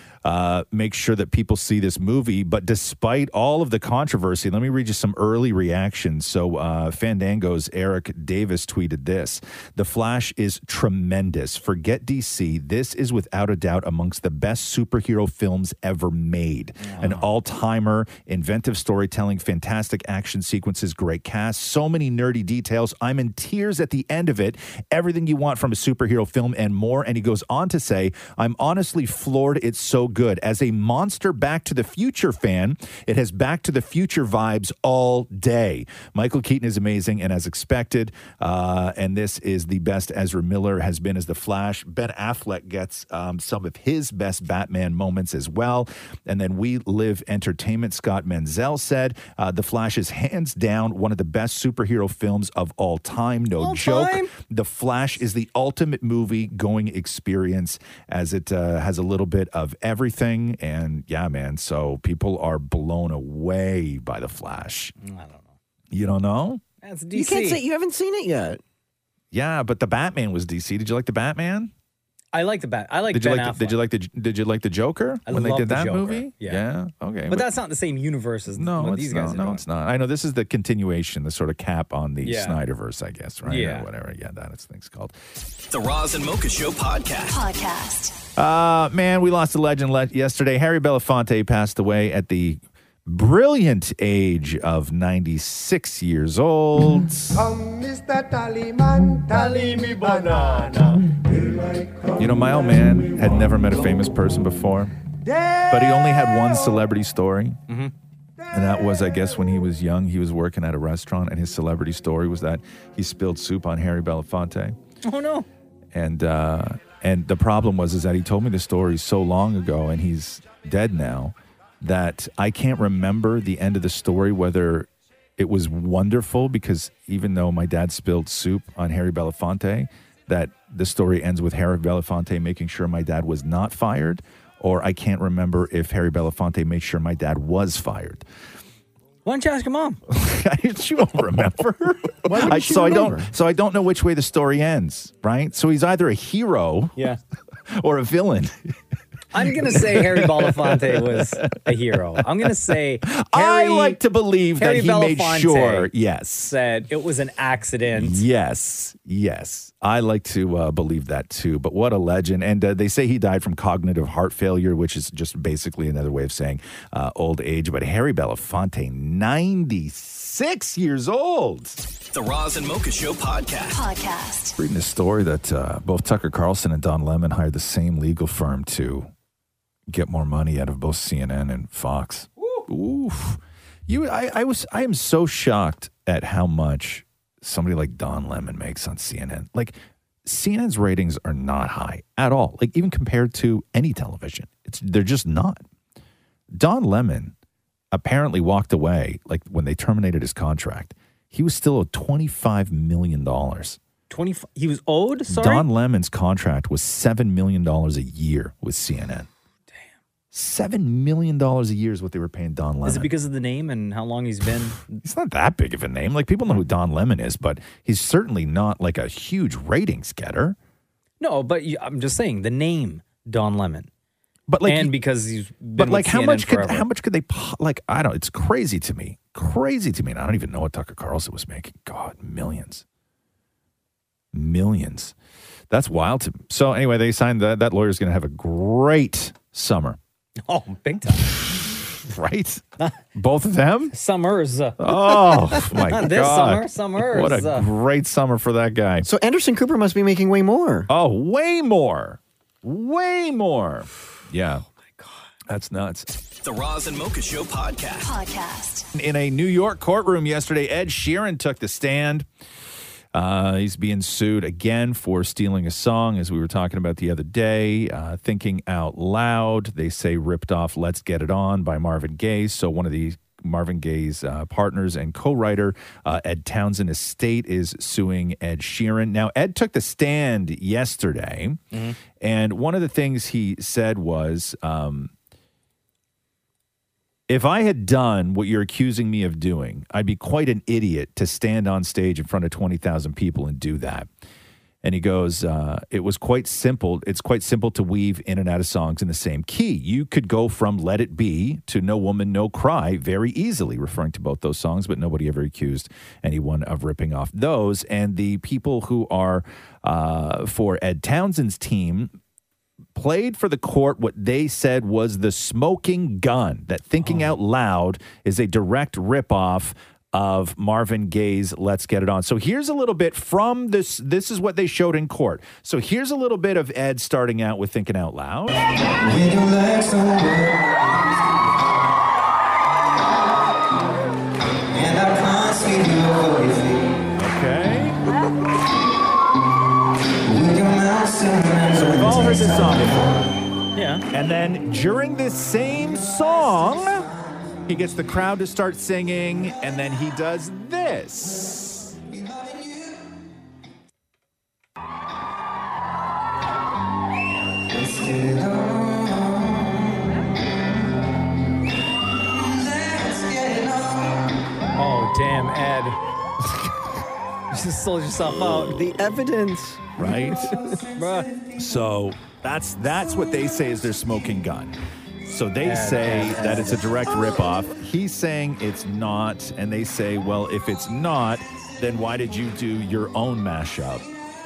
Uh, make sure that people see this movie. But despite all of the controversy, let me read you some early reactions. So, uh, Fandango's Eric Davis tweeted this The Flash is tremendous. Forget DC. This is without a doubt amongst the best superhero films ever made. An all timer, inventive storytelling, fantastic action sequences, great cast, so many nerdy details. I'm in tears at the end of it. Everything you want from a superhero film and more. And he goes on to say, I'm honestly floored. It's so good. As a monster Back to the Future fan, it has Back to the Future vibes all day. Michael Keaton is amazing and as expected. Uh, and this is the best Ezra Miller has been as the Flash. Ben Affleck gets um, some of his best Batman moments as well. And then We Live Entertainment, Scott Menzel said, uh, The Flash is hands down one of the best superhero films of all time. No joke. time? The Flash is the ultimate movie going experience as it uh, has a little bit of everything. And yeah, man, so people are blown away by The Flash. I don't know. You don't know? That's You can't say you haven't seen it yet. Yeah, but the Batman was DC. Did you like the Batman? I like the bat. I like did you Ben like the, Affleck. did you like the did you like the Joker I when they love did the that Joker. movie? Yeah. Okay. but, that's not the same universe as no, what it's these not. guys are no, doing. it's not. I know this is the continuation, the sort of cap on the Yeah. Snyderverse, I guess, right? Or Yeah. whatever. Yeah, that is thing's called. The Roz and Mocha Show podcast. Podcast. Uh, man, we lost a legend le- yesterday. Harry Belafonte passed away at the brilliant age of 96 years old. Come, Mr. Tallyman, tally me banana. You know, my old man had never met a famous person before, but he only had one celebrity story. And that was, I guess, when he was young, he was working at a restaurant, and his celebrity story was that he spilled soup on Harry Belafonte. Oh no. and uh, and the problem was is that he told me the story so long ago, and he's dead now. that I can't remember the end of the story whether it was wonderful because even though my dad spilled soup on Harry Belafonte, that the story ends with Harry Belafonte making sure my dad was not fired, or I can't remember if Harry Belafonte made sure my dad was fired. Why don't you ask your mom? you don't remember. I, so I don't. So I don't know which way the story ends. Right. So he's either a hero, yeah, or a villain. I'm gonna say Harry Belafonte was a hero. I'm gonna say I like to believe that Harry he made Belafonte sure. Yes. said it was an accident. Yes, yes. I like to uh, believe that too. But what a legend. And uh, they say he died from cognitive heart failure, which is just basically another way of saying uh, old age. But Harry Belafonte, 96 years old. The Roz and Mocha Show podcast. Podcast. Reading this story that uh, both Tucker Carlson and Don Lemon hired the same legal firm to get more money out of both CNN and Fox. Oof. You, I, I was, I am so shocked at how much somebody like Don Lemon makes on CNN. Like CNN's ratings are not high at all. Like even compared to any television, it's they're just not. Don Lemon apparently walked away. Like when they terminated his contract, he was still owed twenty five million dollars. Twenty. He was owed. Sorry. Don Lemon's contract was seven million dollars a year with CNN. Damn, seven million dollars a year is what they were paying Don Lemon. Is it because of the name and how long he's been? He's not that big of a name. Like people know who Don Lemon is, but he's certainly not like a huge ratings getter. No, but you, I'm just saying the name Don Lemon. But like, and he- because he's been but like, with how CNN much could forever. how much could they po- like? I don't. It's crazy to me. Crazy to me. And I don't even know what Tucker Carlson was making. God, millions, millions. That's wild to me. So anyway, they signed that. That lawyer's going to have a great summer, Oh, big time. right? Both of them. Summers. Oh my uh, This God! summer, summers. uh. What a great summer for that guy. So Anderson Cooper must be making way more. Oh, way more. Way more. Yeah. Oh my God. That's nuts. The Roz and Mocha Show podcast. Podcast. In a New York courtroom yesterday, Ed Sheeran took the stand. Uh, he's being sued again for stealing a song, as we were talking about the other day. Uh, Thinking Out Loud, they say ripped off Let's Get It On by Marvin Gaye. So, one of the Marvin Gaye's uh, partners and co writer, uh, Ed Townsend Estate, is suing Ed Sheeran. Now, Ed took the stand yesterday, Mm-hmm. and one of the things he said was, um, if I had done what you're accusing me of doing, I'd be quite an idiot to stand on stage in front of 20,000 people and do that. And he goes, uh, it was quite simple. It's quite simple to weave in and out of songs in the same key. You could go from Let It Be to No Woman, No Cry very easily, referring to both those songs, but nobody ever accused anyone of ripping off those. And the people who are uh, for Ed Townsend's team played for the court what they said was the smoking gun that thinking out loud is a direct ripoff of Marvin Gaye's Let's Get It On. So here's a little bit from this this is what they showed in court. So here's a little bit of Ed starting out with Thinking Out Loud. When your legs are And I constantly look at your feet. Okay. With your mouth sometimes So we've all heard this song before. Yeah. And then during this same song, he gets the crowd to start singing and then he does this. Oh, damn, Ed. you just sold yourself out. The evidence. right? so that's that's what they say is their smoking gun. So they Yeah, say yeah, that yeah. it's a direct ripoff. He's saying it's not, and they say, well, if it's not, then why did you do your own mashup